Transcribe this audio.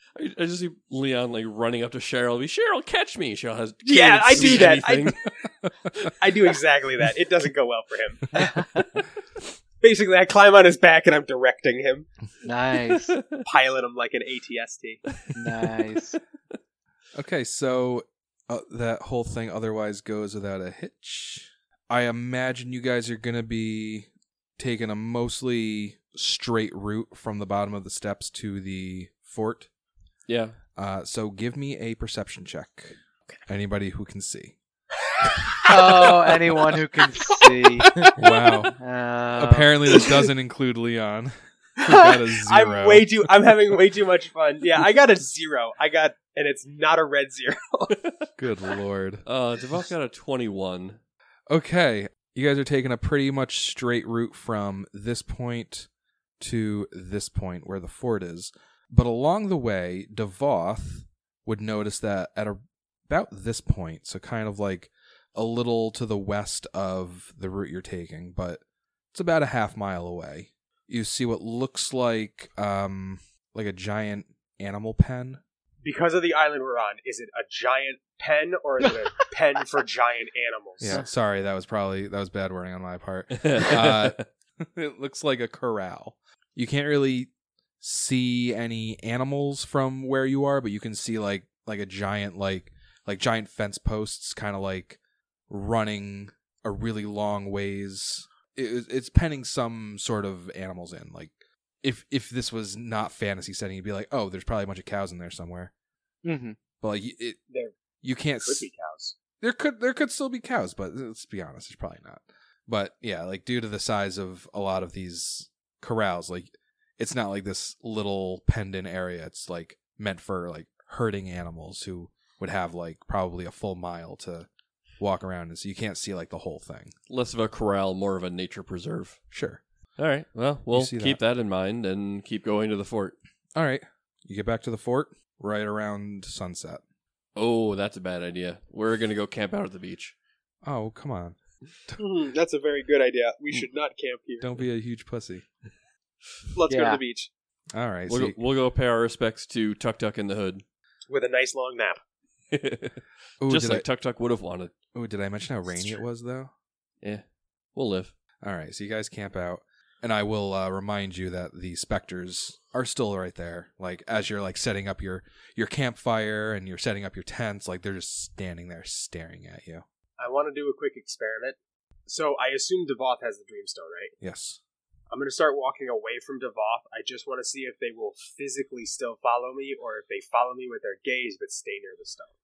I, I just see Leon like running up to Cheryl. Be Cheryl, catch me. Cheryl has. Yeah, can't I do see that. I- anything. I do exactly that. It doesn't go well for him. Basically, I climb on his back and I'm directing him, nice, pilot him like an ATST. nice. Okay, so uh, that whole thing otherwise goes without a hitch. I imagine you guys are going to be taking a mostly straight route from the bottom of the steps to the fort. Yeah. Uh, so give me a perception check. Anybody who can see. Oh, anyone who can see. Wow. Uh, Apparently, this doesn't include Leon. who got a zero. Um. I'm way too. I'm having way too much fun. Yeah, I got a zero. I got, and it's not a red zero. Good lord. Uh, Devos got a 21. Okay, you guys are taking a pretty much straight route from this point to this point where the fort is. But along the way, Devoth would notice that at a, about this point, so kind of like a little to the west of the route you're taking, but it's about a half mile away. You see what looks like um like a giant animal pen. Because of the island we're on, is it a giant pen or is it a pen for giant animals? Yeah, sorry, that was probably that was bad wording on my part. uh, it looks like a corral. You can't really see any animals from where you are, but you can see like like a giant like like giant fence posts kind of like running a really long ways. It, it's penning some sort of animals in. Like if if this was not fantasy setting, you'd be like, "Oh, there's probably a bunch of cows in there somewhere." mhm. But like y- it, There you can't Could s- be cows. there could there could still be cows, but let's be honest, it's probably not. But yeah, like due to the size of a lot of these corrals, like it's not like this little pendant area. It's like meant for like herding animals who would have like probably a full mile to walk around, and so you can't see like the whole thing. Less of a corral, more of a nature preserve. Sure. All right. Well, we'll see keep that. in mind and keep going to the fort. All right. You get back to the fort right around sunset. Oh, that's a bad idea. We're going to go camp out at the beach. Oh come on! Hmm, that's a very good idea. We should not camp here. Mm. Don't be a huge pussy. Let's go to Yeah. the beach All right. We'll, so go, we'll go pay our respects to Tuck Tuck in the Hood. with a nice long nap. you- ooh, Just did like Tuck Tuck would have wanted. I, ooh, did I mention how rainy it true. was though? Yeah. We'll live. All right, so you guys camp out, and I will uh, remind you that the specters are still right there. Like as you're like setting up your your campfire and you're setting up your tents, like they're just standing there staring at you. I want to do a quick experiment. So I assume Devoth has the Dreamstone, right? Yes. I'm going to start walking away from Devoth. I just want to see if they will physically still follow me or if they follow me with their gaze but stay near the stone.